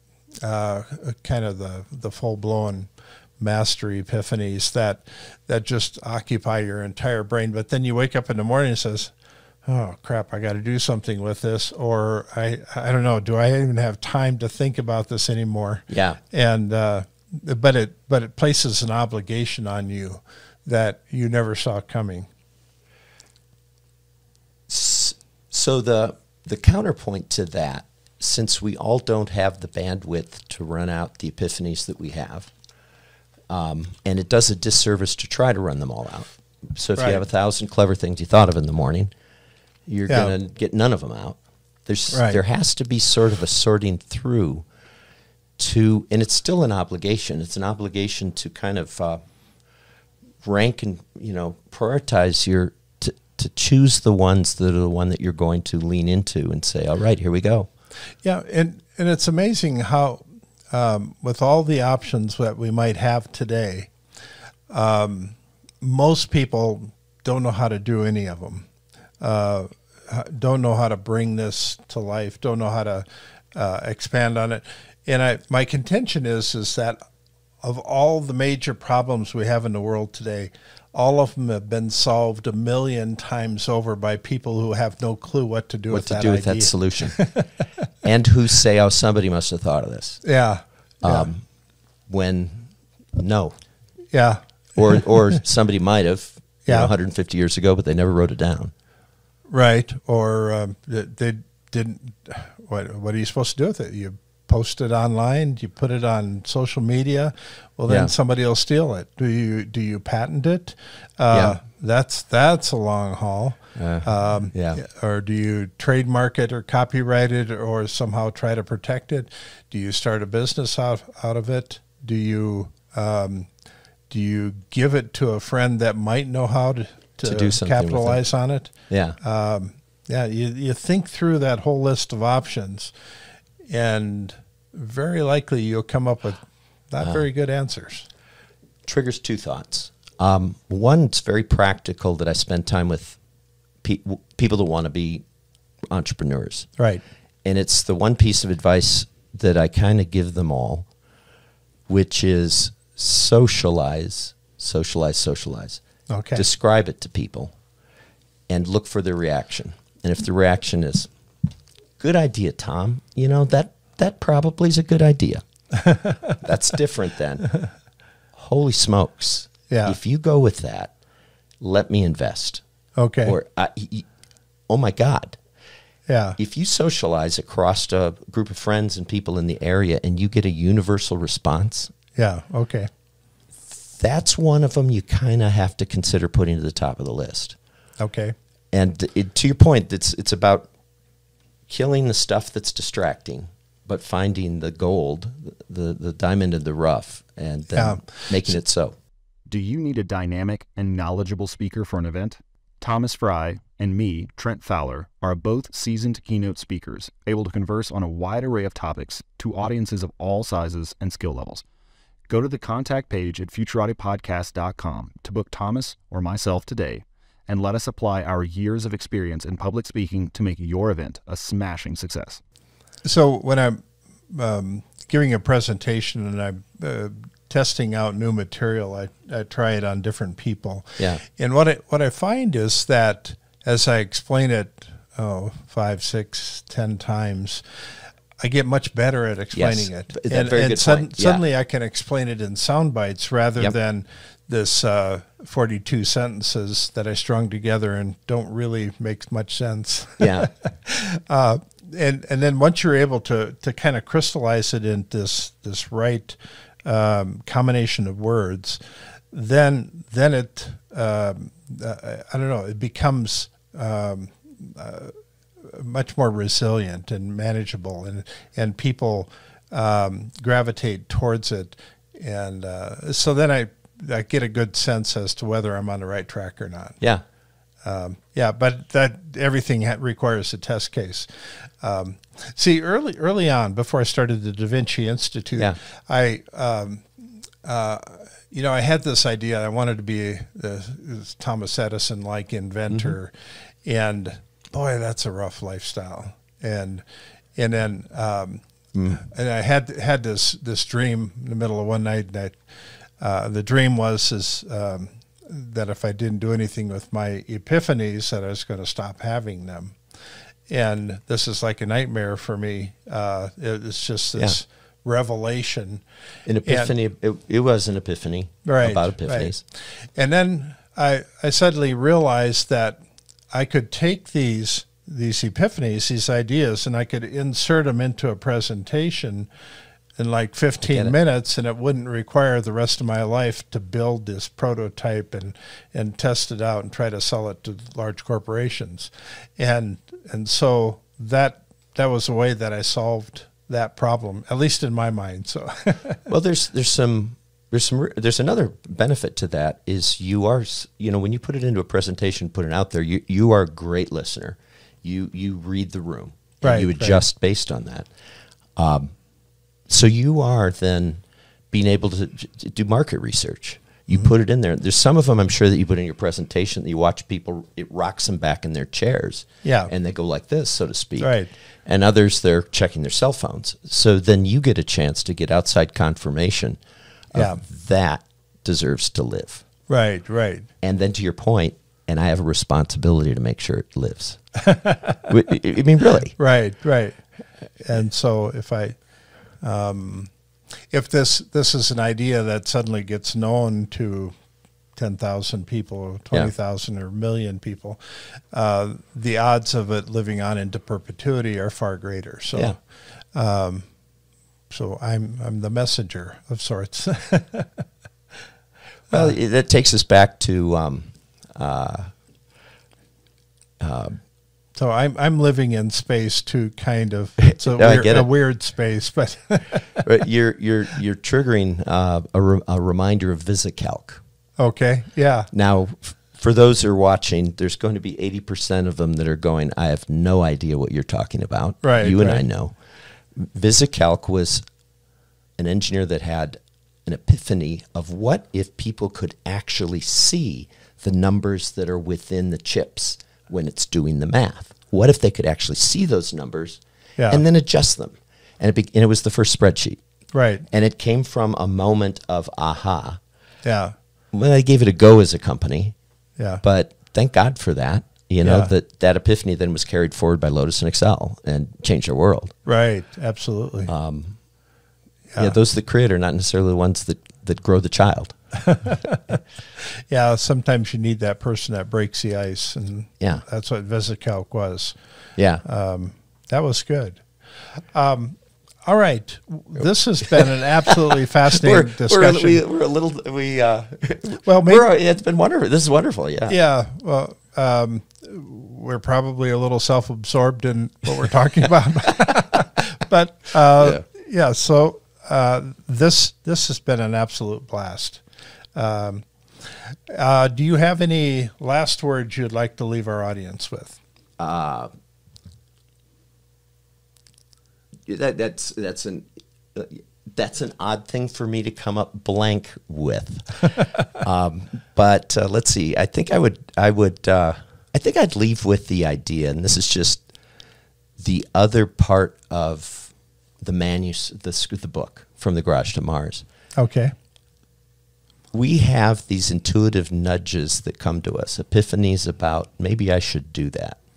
uh, kind of the the full blown master epiphanies that that just occupy your entire brain. But then you wake up in the morning and says, "Oh crap, I got to do something with this," or I I don't know, do I even have time to think about this anymore? Yeah. And uh, but it but it places an obligation on you that you never saw coming. So the the counterpoint to that, since we all don't have the bandwidth to run out the epiphanies that we have, um, and it does a disservice to try to run them all out. So if Right. you have a thousand clever things you thought of in the morning, you're Yeah. going to get none of them out. There's Right. there has to be sort of a sorting through to, and it's still an obligation. It's an obligation to kind of uh, rank and you know prioritize your to, choose the ones that are the one that you're going to lean into and say, all right, here we go. Yeah, and and it's amazing how um, with all the options that we might have today, um, most people don't know how to do any of them. Uh, don't know how to bring this to life. Don't know how to uh, expand on it. And I, my contention is is that of all the major problems we have in the world today, all of them have been solved a million times over by people who have no clue what to do What with to that do with idea. that solution, and who say, oh, somebody must have thought of this. Yeah. Yeah. Um, when no, yeah. or or somebody might have, you know, Yeah. 150 years ago, but they never wrote it down. Right. Or um, they, they didn't. What, what are you supposed to do with it? You post it online. You put it on social media. Well, then Yeah. somebody will steal it. Do you do you patent it? Uh, Yeah. That's that's a long haul. Uh, Um, yeah. Or do you trademark it or copyright it or somehow try to protect it? Do you start a business out out of it? Do you um, do you give it to a friend that might know how to, to, To do something with it. capitalize on it? Yeah. Um, yeah, you, you think through that whole list of options, and very likely you'll come up with not very good answers. triggers two thoughts. Um, one, it's very practical that I spend time with pe- people that want to be entrepreneurs. Right. And it's the one piece of advice that I kind of give them all, which is socialize, socialize, socialize. Okay. Describe it to people and look for their reaction. And if the reaction is, good idea, Tom, you know, that, that probably is a good idea. That's different than, holy smokes. Yeah. If you go with that, let me invest. okay. Or, I, oh my God, yeah. if you socialize across a group of friends and people in the area and you get a universal response, Yeah. Okay. that's one of them you kind of have to consider putting to the top of the list. Okay. And uh, it, to your point, it's it's about killing the stuff that's distracting, but finding the gold, the the diamond in the rough, and then Yeah. making it so. Do you need a dynamic and knowledgeable speaker for an event? Thomas Frey and me, Trent Fowler, are both seasoned keynote speakers, able to converse on a wide array of topics to audiences of all sizes and skill levels. Go to the contact page at futuratipodcast.com to book Thomas or myself today and let us apply our years of experience in public speaking to make your event a smashing success. So when I'm um, giving a presentation and I'm uh, testing out new material, I, I try it on different people. Yeah. And what I what I find is that as I explain it, oh, five, six, ten times, I get much better at explaining Yes. it. And very and good sud- point. Yeah. suddenly I can explain it in sound bites rather Yep. than this uh, 42 sentences that I strung together and don't really make much sense Yeah, uh, and and then once you're able to to kind of crystallize it in this this right um, combination of words, then then it um, uh, I don't know it becomes um, uh, much more resilient and manageable, and and people um, gravitate towards it, and uh, so then I I get a good sense as to whether I'm on the right track or not. yeah. um, yeah, but that everything ha- requires a test case. Um, see, early early on, before I started the Da Vinci Institute, Yeah. I. Um, uh, you know, I had this idea. I wanted to be a, a Thomas Edison like inventor, and boy, that's a rough lifestyle. And and then um, and I had had this this dream in the middle of one night. And I, uh, the dream was is um, that if I didn't do anything with my epiphanies, that I was going to stop having them. And this is like a nightmare for me. Uh, it- it's just this revelation. An epiphany. it, it was an epiphany Right, about right. epiphanies. And then I, I suddenly realized that I could take these these epiphanies, these ideas, and I could insert them into a presentation in like 15 it. minutes, and it wouldn't require the rest of my life to build this prototype and and test it out and try to sell it to large corporations. And and so that that was a way that I solved that problem, at least in my mind. So Well, there's there's some there's some there's another benefit to that is you are you know when you put it into a presentation, put it out there, you you are a great listener. You you read the room, and Right, You right. adjust based on that. Um, so you are then being able to, to do market research. You Mm-hmm. put it in there. There's some of them I'm sure that you put in your presentation that you watch people. It rocks them back in their chairs. Yeah. and they go like this, so to speak. Right. And others they're checking their cell phones. So then you get a chance to get outside confirmation Yeah. that deserves to live. right, right. And then to your point, and I have a responsibility to make sure it lives. I mean, really. Right, right. And so if I, um, if this this is an idea that suddenly gets known to ten thousand people, twenty thousand, or a million people, uh, the odds of it living on into perpetuity are far greater. So, Yeah. So I'm I'm the messenger of sorts. Well, it- that takes us back to um, so I'm I'm living in space too, kind of. It's a, No, weird, a weird space, but Right, you're you're you're triggering uh, a, re- a reminder of VisiCalc. okay, yeah, Now, f- for those who are watching, there's going to be eighty percent of them that are going. I have no idea what you're talking about. Right, you and I know. VisiCalc was an engineer that had an epiphany of what if people could actually see the numbers that are within the chips when it's doing the math. What if they could actually see those numbers Yeah. and then adjust them? And it, and it was the first spreadsheet. right, And it came from a moment of aha. yeah, Well, I gave it a go as a company, yeah, but thank God for that. You know, Yeah. that, that epiphany then was carried forward by Lotus and Excel and changed our world. right, absolutely. Yeah. those that create are not necessarily the ones that, that grow the child. Yeah, sometimes you need that person that breaks the ice, and Yeah. that's what VisiCalc was. Yeah. Um, that was good. Um, all right, this has been an absolutely fascinating discussion. we, we're a little, we, uh, well, maybe, we're, it's been wonderful. This is wonderful. Yeah. yeah. Well, um, we're probably a little self-absorbed in what we're talking about, but uh, yeah. So uh, this this has been an absolute blast. Um, uh, do you have any last words you'd like to leave our audience with? That, that's, that's an, uh, that's an odd thing for me to come up blank with. um, but uh, let's see. I think I would, I would, uh, I think I'd leave with the idea, and this is just the other part of the manus, the, the book from the garage to Mars. Okay. we have these intuitive nudges that come to us, epiphanies about maybe I should do that.